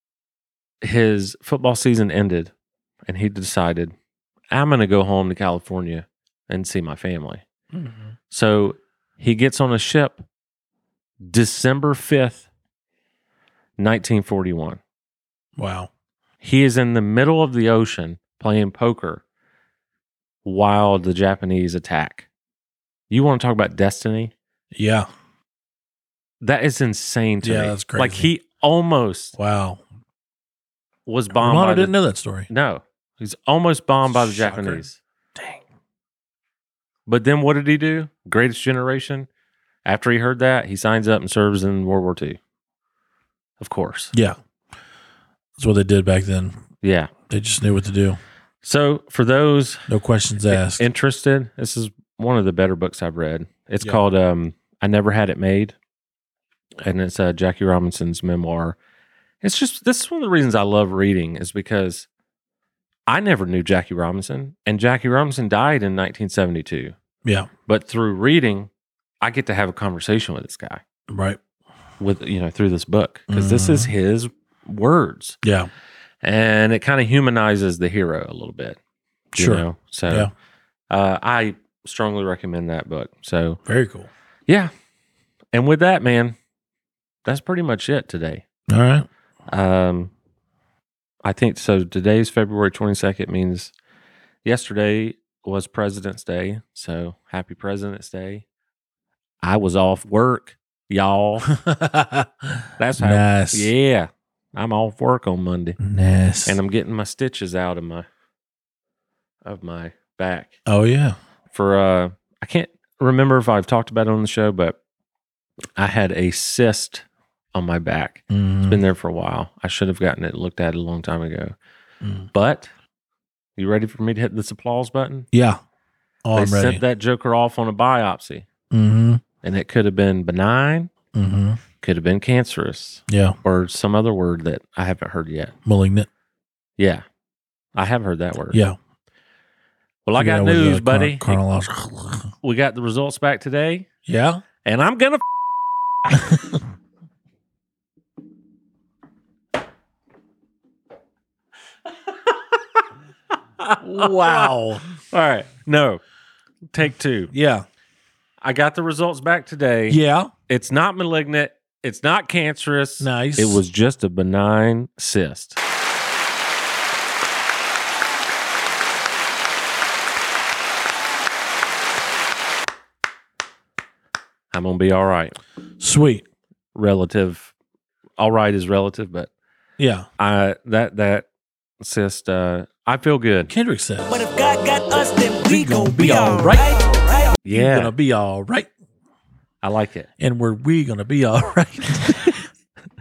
his football season ended and he decided, I'm going to go home to California and see my family. Mhm. So he gets on a ship December 5th, 1941. wow He is in the middle of the ocean playing poker while the Japanese attack. You want to talk about destiny? yeah That is insane to Yeah, me. that's Like crazy. he almost wow was bombed Romano by the, didn't know that story No, he's almost bombed by the Shocker. Japanese. Dang. But then what did he do? Greatest Generation. After he heard that, he signs up and serves in World War II. Of course. yeah that's what they did back then Yeah. they just knew what to do So for those no questions asked interested, this is one of the better books I've read. It's Yeah. called um, I Never Had It Made, and it's uh, Jackie Robinson's memoir. It's just this is one of the reasons I love reading is because I never knew Jackie Robinson, and Jackie Robinson died in 1972. yeah But through reading, I get to have a conversation with this guy right with you know through this book because this is his words, yeah and it kind of humanizes the hero a little bit. you sure know? So Yeah. uh, I strongly recommend that book. So very cool yeah. And with that, man, that's pretty much it today. all right Um, I think so. Today's February 22nd means yesterday was President's Day. So happy President's Day. I was off work, y'all. That's how. nice Yeah. I'm off work on Monday nice and um, I'm getting my stitches out of my of my back oh yeah for uh I can't remember if I've talked about it on the show, but I had a cyst on my back. Mhm. Been there for a while. I should have gotten it looked at a long time ago. Mm. But you ready for me to hit this applause button? yeah oh they I'm ready sent that joker off on a biopsy, mm-hmm and it could have been benign, mm-hmm could have been cancerous, yeah or some other word that I haven't heard yet. malignant Yeah, I have heard that word. yeah Well, I You got know, with, uh, news, chron- buddy. chronological we got the results back today, yeah and I'm gonna. wow. All right. No. Take two. Yeah. I got the results back today. Yeah. It's not malignant. It's not cancerous. Nice. It was just a benign cyst. I'm gonna be all right. sweet. Relative, all right is relative, but Yeah. I that that cyst. Uh, I feel good. Kendrick says, But if God got us, then we, We gon' gonna be, be alright. Alright. We're Yeah, gonna be all right. I like it. And we're we gonna be all right.